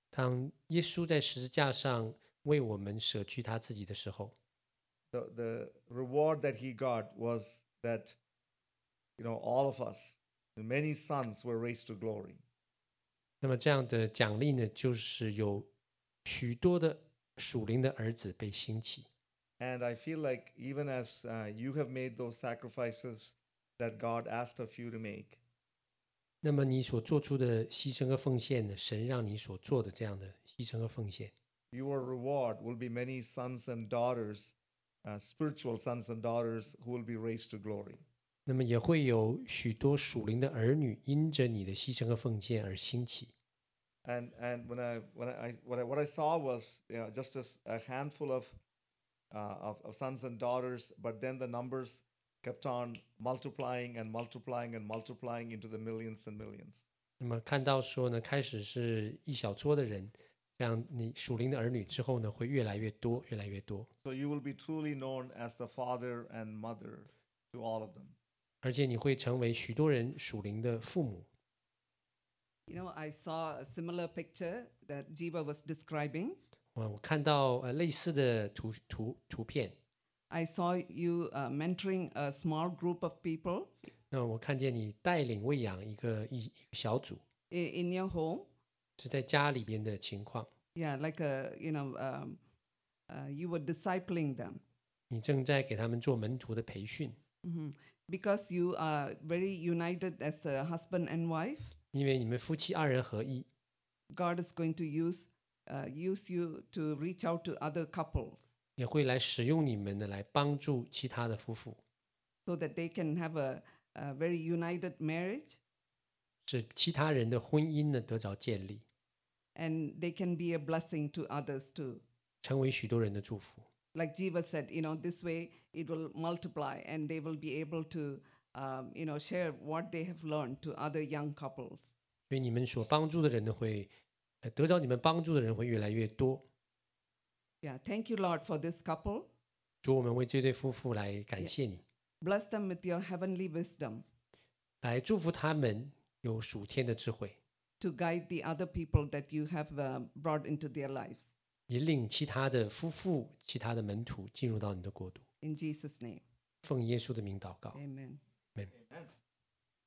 当耶稣在十字架上为我们舍去他自己的时候， the the reward that he got was that you know all of us, the many sons, were raised to glory. 那么这样的奖励呢，就是有许多的属灵的儿子被兴起。 And I feel like even as uh, you have made those sacrifices that God asked of you to make, 那么你所做出的牺牲和奉献呢？神让你所做的这样的牺牲和奉献， your reward will be many sons and daughters, uh, spiritual sons and daughters, who will be raised to glory. 那么也会有许多属灵的儿女因着你的牺牲和奉献而兴起。 And and when I when I, I what I what I saw was you know, just as a handful of, uh, of of sons and daughters, but then the numbers kept on multiplying and multiplying and multiplying into the millions and millions. 那么看到说呢，开始是一小撮的人，这样你属灵的儿女之后呢，会越来越多，越来越多， So you will be truly known as the father and mother to all of them. 而且你会成为许多人属灵的父母。 You know, I saw a similar picture that Jiva was describing. 啊，我看到呃类似的图图图片， I saw you uh, mentoring a small group of people 那我看见你带领喂养一个一一个小组， i- in your home. 是在家里边的情况， Yeah, like a you know, um, uh, you were discipling them 你正在给他们做门徒的培训， hmm because you are very united as a husband and wife. 因为你们夫妻二人合一， God is going to use uh, use you to reach out to other couples 也会来使用你们的来帮助其他的夫妇， so that they can have a, a very united marriage 使其他人的婚姻呢得着建立， and they can be a blessing to others too. 成为许多人的祝福。 Like Jiva said, you know, this way it will multiply and they will be able to um, you know share what they have learned to other young couples. 所以你们所帮助的人呢会，呃得着你们帮助的人会越来越多。 Yeah, thank you, Lord, for this couple. 主，我们为这对夫妇来感谢你， Bless them with your heavenly wisdom 来祝福他们有属天的智慧， to guide the other people that you have uh, brought into their lives. 引领其他的夫妇、其他的门徒进入到你的国度。 In Jesus' name, 奉耶稣的名祷告， amen.